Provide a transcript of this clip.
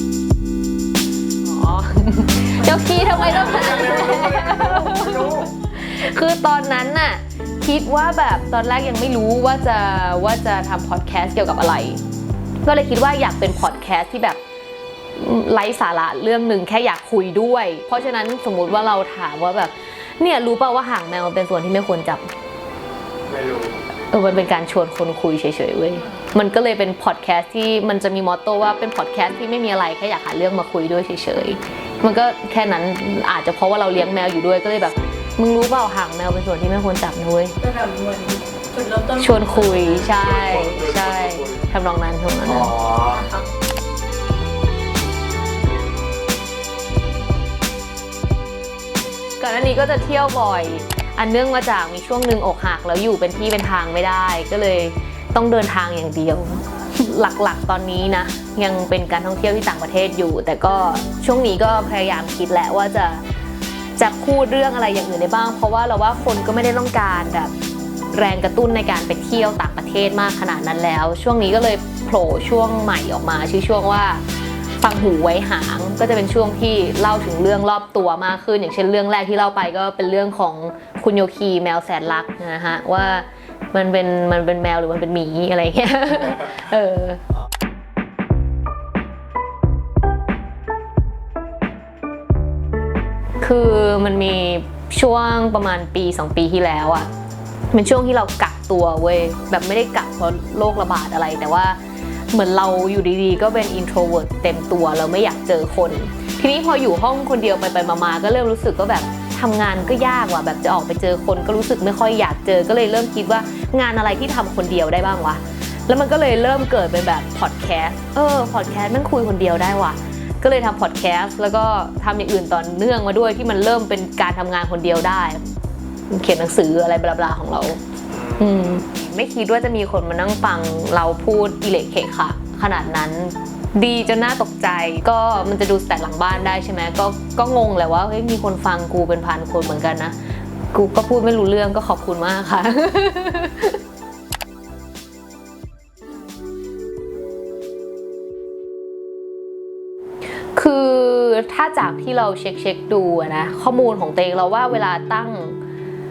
เจ้าคีทำไมต้องถามคือตอนนั้นน่ะคิดว่าแบบตอนแรกยังไม่รู้ว่าจะว่าจะทำพอดแคสต์เกี่ยวกับอะไร ก็เลยคิดว่าอยากเป็นพอดแคสต์ที่แบบไร้สาระเรื่องหนึ่งแค่อยากคุยด้วย เพราะฉะนั้นสมมุติว่าเราถามว่าแบบ เนี่ยรู้ป่าว่าหางแมวมันเป็นส่วนที่ไม่ควรจับไม่รู้เออมันเป็นการชวนคนคุยเฉยๆเว้ยมันก็เลยเป็นพอดแคสต์ที่มันจะมีมอตโต้ว่าเป็นพอดแคสต์ที่ไม่มีอะไรแค่อยากหาเรื่องมาคุยด้วยเฉยๆ มันก็แค่นั้นอาจจะเพราะว่าเราเลี้ยงแมวอยู่ด้วยก็เลยแบบ มึงรู้เปล่าหางแมวเป็นส่วนที่ไม่ควรจับนะเว้ยก็แบบเหมือนจุดเริ่มต้นชวนคุยใช่ใช่ทำนองนั้นทำนองอ๋อนั้นก่อนหน้านี้ก็จะเที่ยวบ่อย อันเนื่องมาจากมีช่วงหนึ่งอกหักแล้วอยู่เป็นที่เป็นทางไม่ได้ ก็เลยต้องเดินทางอย่างเดียว หลักๆ ตอนนี้นะ ยังเป็นการท่องเที่ยวที่ต่างประเทศอยู่ แต่ก็ช่วงนี้ก็พยายามคิดแหละว่าจะจะพูดเรื่องอะไรอย่างอื่นได้บ้าง เพราะว่าเราว่าคนก็ไม่ได้ต้องการแบบแรงกระตุ้นในการไปเที่ยวต่างประเทศมากขนาดนั้นแล้ว ช่วงนี้ก็เลยโผล่ช่วงใหม่ออกมา ชื่อช่วงว่าฟังหูไว้หางก็จะเป็นช่วงที่เล่าถึงเรื่องรอบตัวมากขึ้น อย่างเช่นเรื่องแรกที่เล่าไปก็เป็นเรื่องของคุณโยคีแมวแสนรักนะฮะว่า มันเป็นมันเป็นแมวหรือมันเป็นหมีอะไรเงี้ยเออคือมันมีช่วงประมาณปี 2 ปีที่แล้วอะเป็นช่วงที่เรากักตัวเว้ยแบบไม่ได้กักเพราะโรคระบาดอะไร แต่ว่าเหมือนเราอยู่ดีๆ ก็เป็น introvert เต็มตัวเราไม่อยากเจอคน ทีนี้พออยู่ห้องคนเดียวไปไปๆมาๆก็เริ่มรู้สึกว่าแบบ ทำงานก็ยากว่ะแบบจะออกไปเจอคนก็รู้สึกไม่ค่อยอยากเจอก็เลยเริ่มคิดว่างานอะไรที่ทำคนเดียวได้บ้างวะแล้วมันก็เลยเริ่มเกิดเป็นแบบพอดแคสต์เออพอดแคสต์มันคุยคนเดียวได้ว่ะก็เลยทำพอดแคสต์แล้วก็ทำอย่างอื่นต่อเนื่องมาด้วยที่มันเริ่มเป็นการทำงานคนเดียวได้เขียนหนังสืออะไรบลาๆของเรา อืม ไม่คิดว่าจะมีคนมานั่งฟังเราพูดอิเล็กเคค่ะ ขนาดนั้น ดีจนน่าตกใจ ก็มันจะดูแต่หลังบ้านได้ใช่ไหมก็ก็งงแหละว่าเฮ้ยมีคนฟังกูเป็นพันคนเหมือนกันนะ กูก็พูดไม่รู้เรื่องก็ขอบคุณมากค่ะคือถ้าจากที่เราเช็คเช็คดูนะข้อมูลของเตงเราว่าเวลาตั้ง